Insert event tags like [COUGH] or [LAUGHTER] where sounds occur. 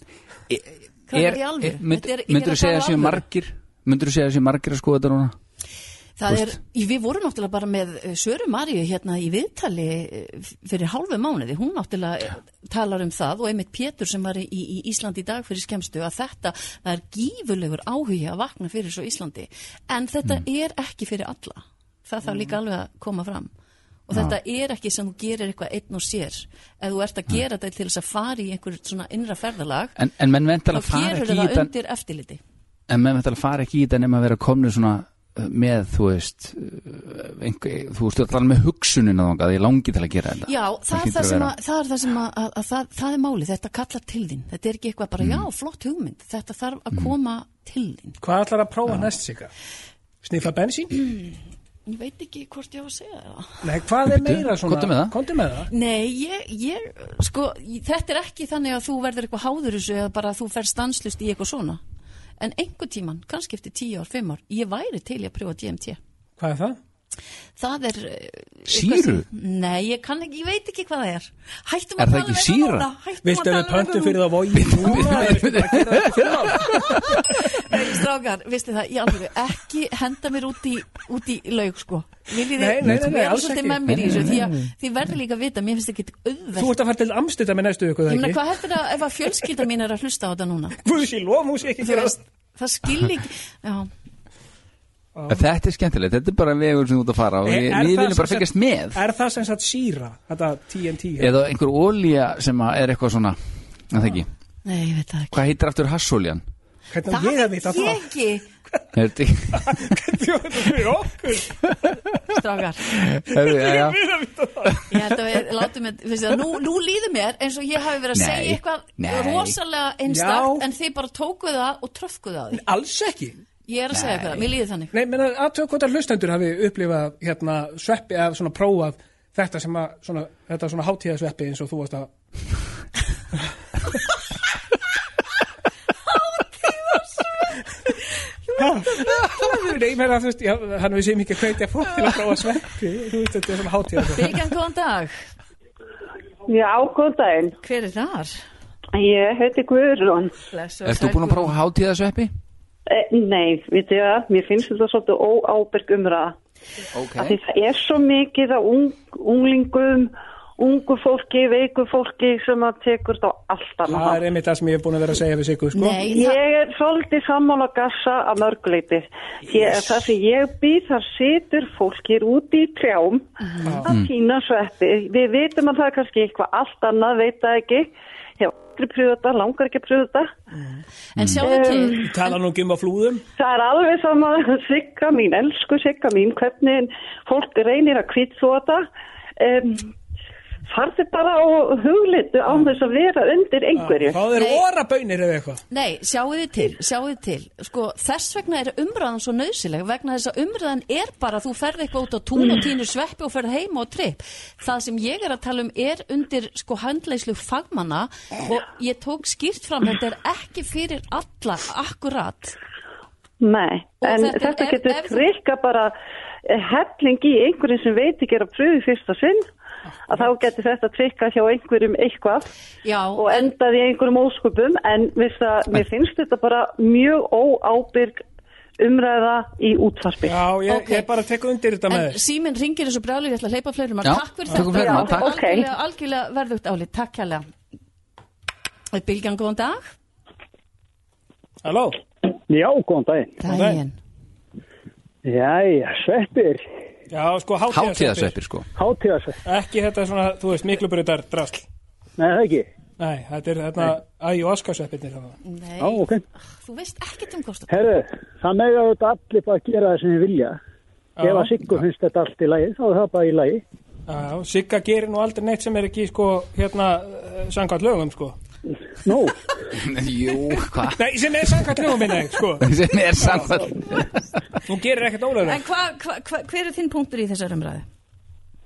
Hvað er í alveg? Þetta er- ég er Myndur þú að segja tala að um séu alvöru. margir myndur þú segja að séu margir að skoða þetta núna Það Þú er, í- við vorum náttúrulega bara með eh, Söru Maríu hérna í viðtali eh, fyrir hálfu mánuði, hún náttúrulega eh, talar um það og einmitt Pétur sem var í, í Ísland í dag fyrir skemstu að þetta, það er gífurlegur áhugi að vakna fyrir svo Íslandi, en þetta Mm. er ekki fyrir alla, það þarf líka alveg að koma fram og Já. þetta er ekki sem þú gerir eitthvað einn og sér ef þú ert að Mm. gera þetta til þess að fara í einhver svona innra ferðalag en, en menn þá ventar að fara gerur ekki í það þetta undir eftirliti en menn veit að fara ekki í þetta nema að vera komnir svona uh, með, þú veist uh, einhver, þú veist, þú ert alveg með hugsunina þangað, að ég langi til að gera þetta Já, það er hlýtur það, sem vera. að, það er það sem að, að, að það, það er málið, þetta kallar til þín þetta er ekki eitthvað bara, já, flott hugmynd þetta þarf að koma til þín Hvað ætlar að prófa næst sig? Sniffa [CLEARS THROAT] bensín? Ég veit ekki hvort ég á að segja það Nei, hvað er Bíddu, meira svona? komdu með það. Komdu með það Nei, ég, ég, sko, ég- þetta er ekki þannig að þú verður eitthvað háður þessu eða bara að þú fer stanslust í eitthvað svona en einhver tíman, kannski eftir 10 ár, 5 ár ég væri til í að prjófa DMT Hvað er það? Það er eh, eitthvað Sýru? sem- Nei, ég kann ekki, ég veit ekki hvað það er Hættum Er að það tala ekki um þetta sýra? núna, hættum að Viltu að tala um við þetta pöntum fyrir það vogi núna? Það er ekki bara að gera þetta fyrir það. Nei, strákar, vistu það, ég alveg ekki henda mér út í, út í laug, sko. Viljið þið Nei, nei, nei, nei, vera alls svolítið ekki. með mér í þessu, Nei, nei, því að þið verður líka að vita, mér finnst ekki auðvelt. Þú ert að fara til amstita með næstu viku, Ég það meina, ekki? hvað hefur það ef að fjölskylda mín er að hlusta á þetta núna? [LAUGHS] Guð sé lof, hún sé ekki Þú gera veist, það skilji ekki, já. En Þetta er skemmtilegt, þetta er bara vegur sem þú ert að fara og Er- við, er við það viljum bara sem fylgjast sagt- með Er það sem sagt síra, þetta TNT? eða einhver ólía sem að er eitthvað svona en það ekki, Nei, ég veit það ekki. hvað heitir aftur hassóljan? Hvernig á ég að vita Ég það? [LAUGHS] ekki, Er þetta ekki [LAUGHS] strákar. Herðu, jæja. Ég held að við látum þetta, finnst það, nú, nú líður mér eins og ég hafi verið að Nei, segja eitthvað nei. rosalega Já. einstakt, en þið bara tókuð það og tröfkuð það á því. Alls ekki. Ég er að segja eitthvað, mér líður þannig. Nei, menn að aðtöða hvort að hlustendur hafi upplifað hérna sveppi af svona prófað þetta sem að, svona, þetta svona hátíðasveppi eins og þú varst að Hátíðasveppi Nei, menn að þú veist, já, hann við séum ekki að kveitja fólk til að prófa sveppi, þú veist, þetta er svona hátíðasveppi Birgjan, góðan dag. Já, góð daginn. Hver er þar? Ég heiti Guðrún. Ert þú búin að prófa hátíðasveppi? Eh, Nei, vitið þið það, mér finnst þetta svolítið óáberg umræða. Ok. Af Því það er svo mikið af ung, unglingum, ungu fólki, veiku fólki sem að tekur þetta á allt annað. Það er einmitt það sem ég er búin að vera að segja við Sigur, sko ég er svolítið sammála gassa að mörguleiti. Yes. Það sem ég býð, þar situr fólk hér úti í trjám að Mm. týna sveppi. Við vitum að það er kannski eitthvað allt annað, veit það ekki. Hef aldrei pröfuð þetta, langar ekki að pröfuð þetta. Mm. En sjáðu til, Tala nú ekki um að flúðum Það er alveg sama, [LAUGHS] sigga mín, elsku sigga mín, hvernig fólk reynir að kvitt þetta. Um, farði bara á huglitu án þess að vera undir einhverju. Það eru orabönir eða eitthvað nei, sjáðu þið til, sjáðu þið til, sko, þess vegna er umræðan svo nöðsileg, vegna þess að umræðan er bara að þú ferð eitthvað út á tún Mm. og týnir sveppi og ferð heima og tripp. Það sem ég er að tala um er undir, sko, handleyslu fagmanna og ég tók skýrt fram, þetta er ekki fyrir alla akkurat. Nei, Og en þetta þetta, er- ef- getur ef þú- trikka bara eh, helling í einhverjum sem veit ekki er að pröfu í fyrsta sinn að þá getur þetta trikka hjá einhverjum eitthvað Já, og endaði í einhverjum óskupum en veist það, mér finnst þetta bara mjög óábyrg umræða í útvarpi. Já, ég, ég bara tek undir þetta með En þér síminn ringir eins og brjálur, ég ætla að hleypa fleirum að Já, takk fyrir tökum fleirum að, þetta, takk. algjörlega, algjörlega verðugt álið, takk hérlega. Bilgjan, góðan dag. Halló? Já, góðan daginn. Daginn. Jæja, sveppir. Já, sko, hátíðasveppir sko. Hátíðasveppir. Ekki þetta svona, þú veist, miklubröðar drasl Nei, það ekki. Nei, þetta er þarna ayahuasca-sveppirnir þarna. Nei, Já, ok. þú veist ekkert um kostum. Herðu, það megar þetta allir bara að gera það sem þið vilja. Já. Ef að Siggur finnst þetta allt í lagi, þá er það bara í lagi. Já, Sigga gerir nú aldrei neitt sem er ekki, sko, hérna, eh, samkvæmt lögum, sko. Nú? [LAUGHS] Jú, hvað? Nei, sem er samkvæmt lögum minna, sko. [LAUGHS] sem er samkvæmt Hún gerir ekkert ólögum. En hva, hva, hva, hver er þinn punktur í þessar umræðu?